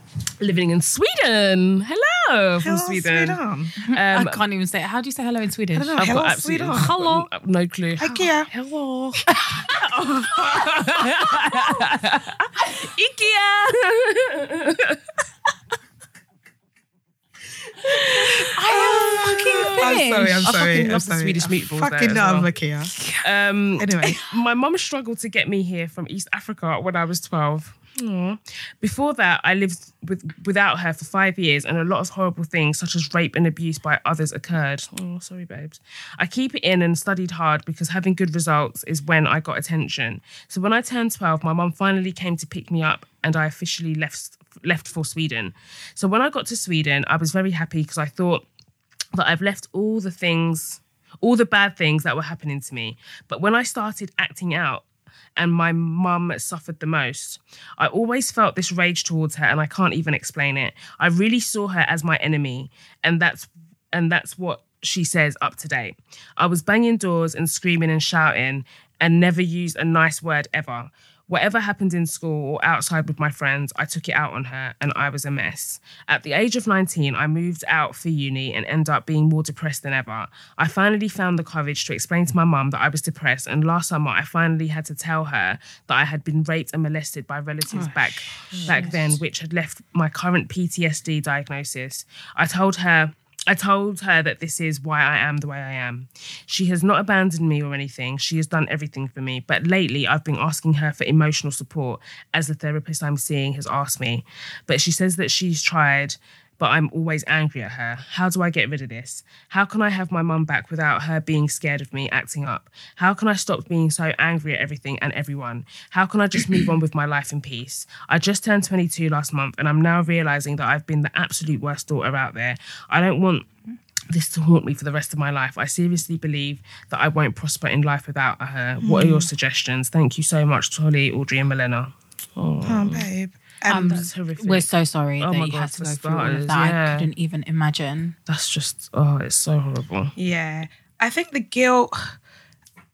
living in Sweden. Hello from Hello, Sweden. Sweden. Um, I can't even say it. How do you say hello in Swedish? don't know. I've Hello, got absolutely Sweden. Hello. No clue. IKEA. Hello. IKEA. I'm fucking sorry, I'm I sorry. fucking I'm love the sorry. Swedish I meatballs there Fucking as love well. IKEA. Um, Anyway. my mum struggled to get me here from East Africa when I was 12. Aw. Before that, I lived with without her for five years, and a lot of horrible things, such as rape and abuse by others, occurred. Oh, sorry, babes. I keep it in and studied hard because having good results is when I got attention. So when I turned 12, my mum finally came to pick me up, and I officially left left for Sweden. So when I got to Sweden, I was very happy because I thought that I've left all the things, all the bad things that were happening to me. But when I started acting out, and my mum suffered the most. I always felt this rage towards her and I can't even explain it. I really saw her as my enemy and that's and that's what she says up to date. I was banging doors and screaming and shouting and never used a nice word ever. Whatever happened in school or outside with my friends, I took it out on her and I was a mess. At the age of 19, I moved out for uni and ended up being more depressed than ever. I finally found the courage to explain to my mum that I was depressed, and last summer I finally had to tell her that I had been raped and molested by relatives oh, back back then, which had left my current PTSD diagnosis. I told her I told her that this is why I am the way I am. She has not abandoned me or anything. She has done everything for me. But lately, I've been asking her for emotional support, as the therapist I'm seeing has asked me. But she says that she's tried, but I'm always angry at her. How do I get rid of this? How can I have my mum back without her being scared of me acting up? How can I stop being so angry at everything and everyone? How can I just move on with my life in peace? I just turned 22 last month and I'm now realizing that I've been the absolute worst daughter out there. I don't want this to haunt me for the rest of my life. I seriously believe that I won't prosper in life without her. What are your hmm. suggestions? Thank you so much, Tolly, Audrey, and Milena. Oh, babe. Um, That's horrific. We're so sorry Oh that you God, had to go through all of that. yeah. I couldn't even imagine. That's just oh, it's so horrible. yeah. I think the guilt.